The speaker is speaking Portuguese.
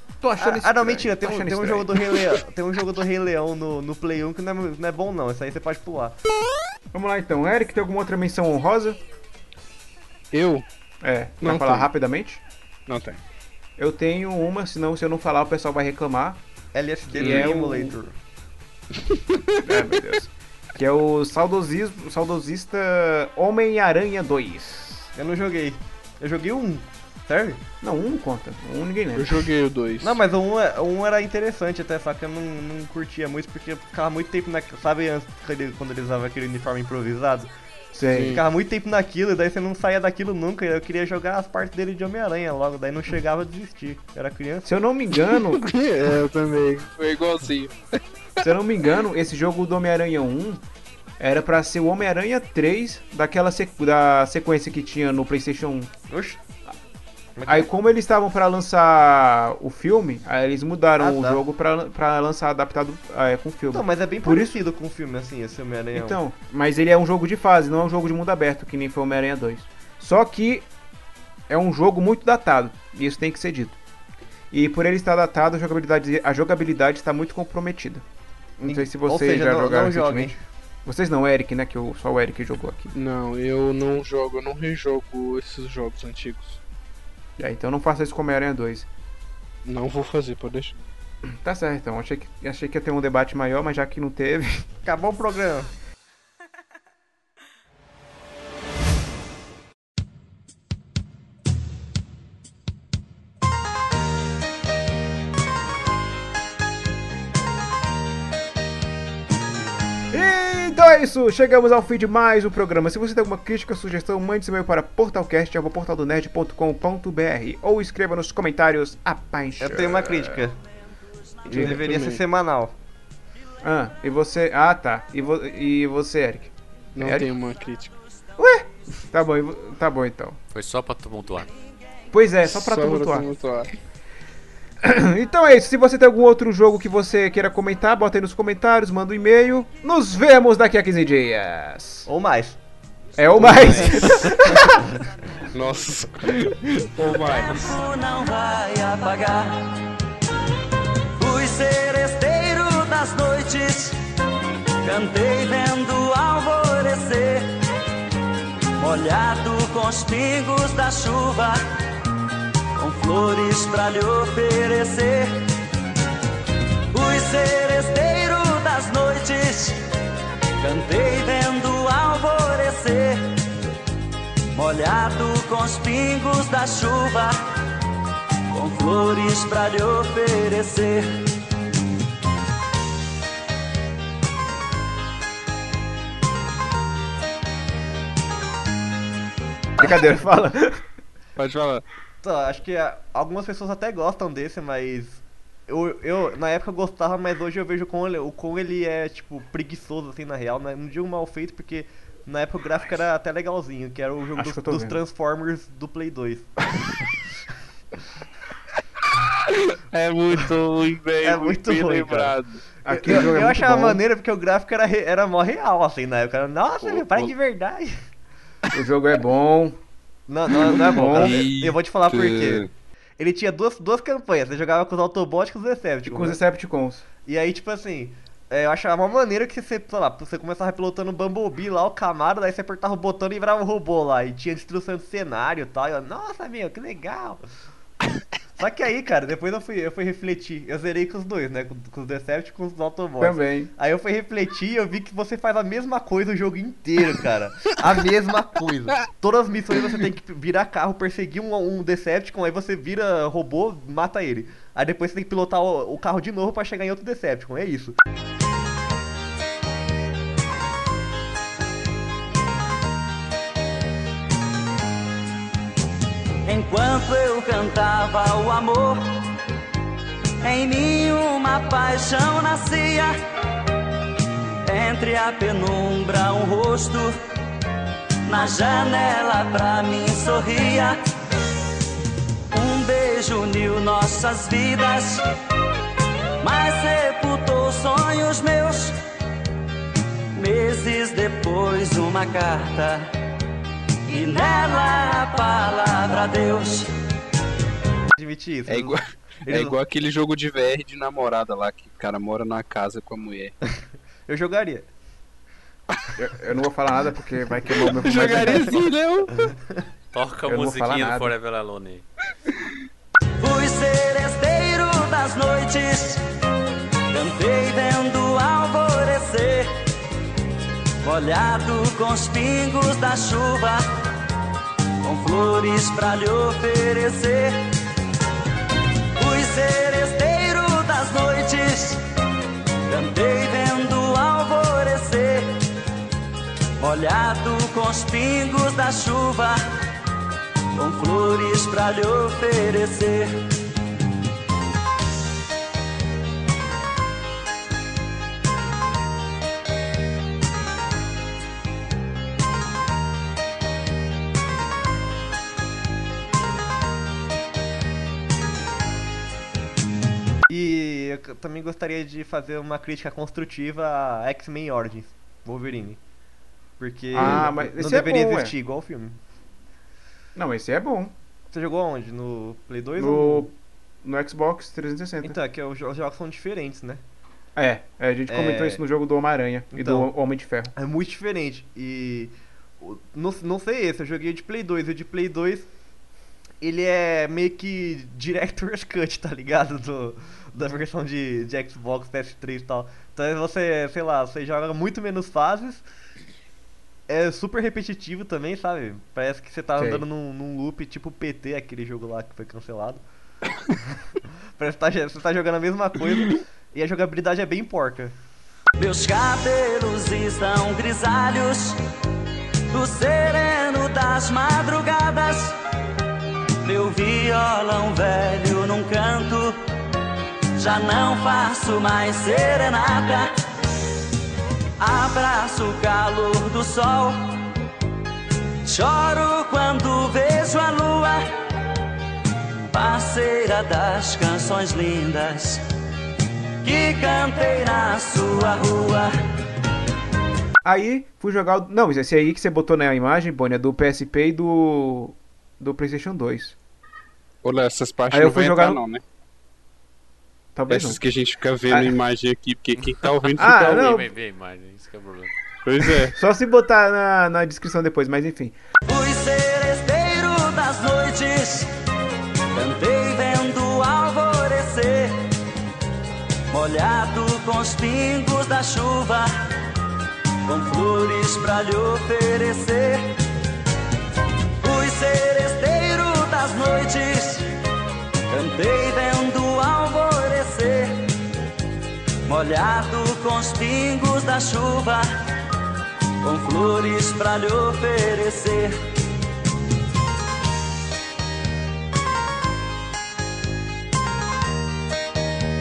Tô achando ah, estranho, Ah, não, mentira, tem, tô um, achando tem um estranho. jogo do Rei Leão, tem um jogo do Rei Leão no, no Play 1 que não é, não é bom não, esse aí você pode pular. Vamos lá então, Eric, tem alguma outra menção honrosa? Eu? É, Não vai falar tem. rapidamente? Não tem. Eu tenho uma, senão se eu não falar o pessoal vai reclamar. LSD Que é o- Emulator. um Ai, meu Deus. Que é o saudosismo, saudosista Homem-Aranha 2. Eu não joguei. Eu joguei um. Serve? Não, um não conta. Um ninguém lembra. Eu joguei o 2. Não, mas o 1, é- o 1 era interessante até, só que eu não, não curtia muito porque eu ficava muito tempo na. Sabe antes, quando ele- quando eles usavam aquele uniforme improvisado? Eu Sei. ficava muito tempo naquilo, e daí você não saía daquilo nunca. Eu queria jogar as partes dele de Homem-Aranha logo, daí não chegava a desistir. Eu era criança. Se eu não me engano, é, eu também. Foi igualzinho. se eu não me engano, esse jogo do Homem-Aranha 1 era pra ser o Homem-Aranha 3 daquela sequ- da sequência que tinha no PlayStation 1. Oxi. é Aí como eles estavam pra lançar o filme, aí eles mudaram Ah, o tá. jogo pra, pra lançar adaptado é, com o filme. Então, mas é bem Por isso- parecido com o filme, assim, esse Homem-Aranha. um. Então, mas ele é um jogo de fase, não é um jogo de mundo aberto, que nem foi o Homem-Aranha 2. Só que é um jogo muito datado, e isso tem que ser dito. E por ele estar datado, a jogabilidade, a jogabilidade está muito comprometida. Não sei se um. Ou vocês seja, já não- jogaram não joguem. recentemente. Vocês não, o Eric, né? Que o- só o Eric jogou aqui. Não, eu não jogo, eu não rejogo esses jogos antigos. É, então não faça isso com o Homem-Aranha 2. Não vou fazer, pode deixar. Tá certo, então. Achei que, achei que ia ter um debate maior, mas já que não teve. Acabou o programa. Então é isso, chegamos ao fim de mais um programa. Se você tem alguma crítica, sugestão, mande seu e-mail para portalcast.portaldonerd.com.br ou escreva nos comentários a paixão. Eu tenho uma crítica. Diga. deveria ser também. semanal. Ah, e você. Ah, tá. E, vo- e você, Eric? Não Eric? tem uma crítica. Tá bom, e vo- tá bom então. Foi só pra tumultuar. Pois é, só pra tumultuar. tumultuar. Então é isso. Se você tem algum outro jogo que você queira comentar, bota aí nos comentários, manda um e-mail. Nos vemos daqui a 15 dias. Ou mais. É o mais. Nossa. Ou mais. não vai apagar Fui seresteiro das noites Cantei vendo o alvorecer Molhado com os pingos da chuva Com flores pra lhe oferecer Fui seresteiro das noites Cantei vendo o alvorecer molhado com os pingos da chuva, com flores pra lhe oferecer. Brincadeira, fala. Pode falar. Então, acho que ah, algumas pessoas até gostam desse, mas. Eu, eu, na época eu gostava, mas hoje eu vejo como ele, o quão ele é, tipo, preguiçoso, assim, na real. Né? Não digo mal feito, porque na época o gráfico era até legalzinho, que era o jogo Acho dos, que eu tô dos vendo. Transformers do Play 2. É muito ruim, velho. É muito bem ruim, lembrado. Aquele Eu, jogo é eu muito achava bom. maneiro porque o gráfico era, re- era mó real, assim, na época. Era, Nossa, Pô, meu pai, pô. de verdade. O jogo é bom. Não, não, não é bom, cara. Eu vou te falar por quê. Eita. Ele tinha duas, duas campanhas, você jogava com os Autobots e com os Decepticons. Com os né? Decepticons. E aí, tipo assim, é, eu achava uma maneira que você, sei lá, você começava pilotando o Bumblebee lá, o Camaro, daí você apertava o botão e virava um robô lá. E tinha destruição de cenário e tal. E eu, nossa, meu, que legal. Só que aí, cara, depois eu fui, eu fui refletir. Eu zerei com os dois, né? Com, com os Decept e com os Autobots. Também. Aí eu fui refletir e eu vi que você faz a mesma coisa o jogo inteiro, cara. A mesma coisa. Todas as missões você tem que virar carro, perseguir um, um Decepticon, aí você vira robô, mata ele. Aí depois você tem que pilotar o, o carro de novo pra chegar em outro Decepticon, é isso. Enquanto eu cantava o amor, em mim uma paixão nascia. Entre a penumbra, um rosto na janela pra mim sorria. Um beijo. desejo uniu nossas vidas, mas reputou sonhos meus. Meses depois, uma carta, e nela a palavra Deus. Admitir isso. É igual, é Eles não- igual aquele jogo de VR de namorada lá, que o cara mora na casa com a mulher. Eu jogaria. Eu, eu não vou falar nada porque vai queimar o meu Jogaria sim, não? Toca a Eu não vou falar musiquinha nada. do Forever Alone aí. Fui seresteiro das noites, cantei vendo alvorecer, molhado com os pingos da chuva, com flores pra lhe oferecer. Fui seresteiro das noites, cantei vendo alvorecer, molhado com os pingos da chuva com flores pra lhe oferecer. E eu c- também gostaria de fazer uma crítica construtiva a X-Men Origins, Wolverine. Porque Ah, não- mas não esse é deveria bom, ué. existir, igual o filme. Não, esse é bom. Você jogou aonde? No Play 2 ou No, no Xbox 360. Então, é que os jo- os jogos são diferentes, né? É, é, a gente comentou É. isso no jogo do Homem-Aranha e Então. do Homem de Ferro. É muito diferente. E. o- Não, não sei esse, eu joguei o de Play 2. E o de Play 2. Ele é meio que Director's Cut, tá ligado? Do, da versão de, de Xbox, PS3 e tal. Então você, sei lá, você joga muito menos fases. É super repetitivo também, sabe? Parece que você tá Sei. andando num, num loop tipo PT, aquele jogo lá que foi cancelado. Parece que tá, você tá jogando a mesma coisa e a jogabilidade é bem porca. Meus cabelos estão grisalhos do sereno das madrugadas. Meu violão velho num canto, já não faço mais serenata. Abraço o calor do sol, choro quando vejo a lua, parceira das canções lindas que cantei na sua rua. Aí fui jogar o. Não, mas esse aí que você botou na imagem, Bonnie, é do PSP e do. do PlayStation 2. Olha, essas partes Aí eu não fui vão jogar entrar no- não, né? Talvez Essas não. que a gente fica vendo Ah. imagem aqui, porque quem tá ouvindo Ah, fica não. ouvindo. Vem, vem, imagem, isso que é o problema. Pois é. Só se botar na, na descrição depois, mas enfim. Fui seresteiro das noites, cantei vendo alvorecer, molhado com os pingos da chuva, com flores pra lhe oferecer. Fui seresteiro das noites, cantei vendo alvorecer, molhado com os pingos da chuva, com flores pra lhe oferecer.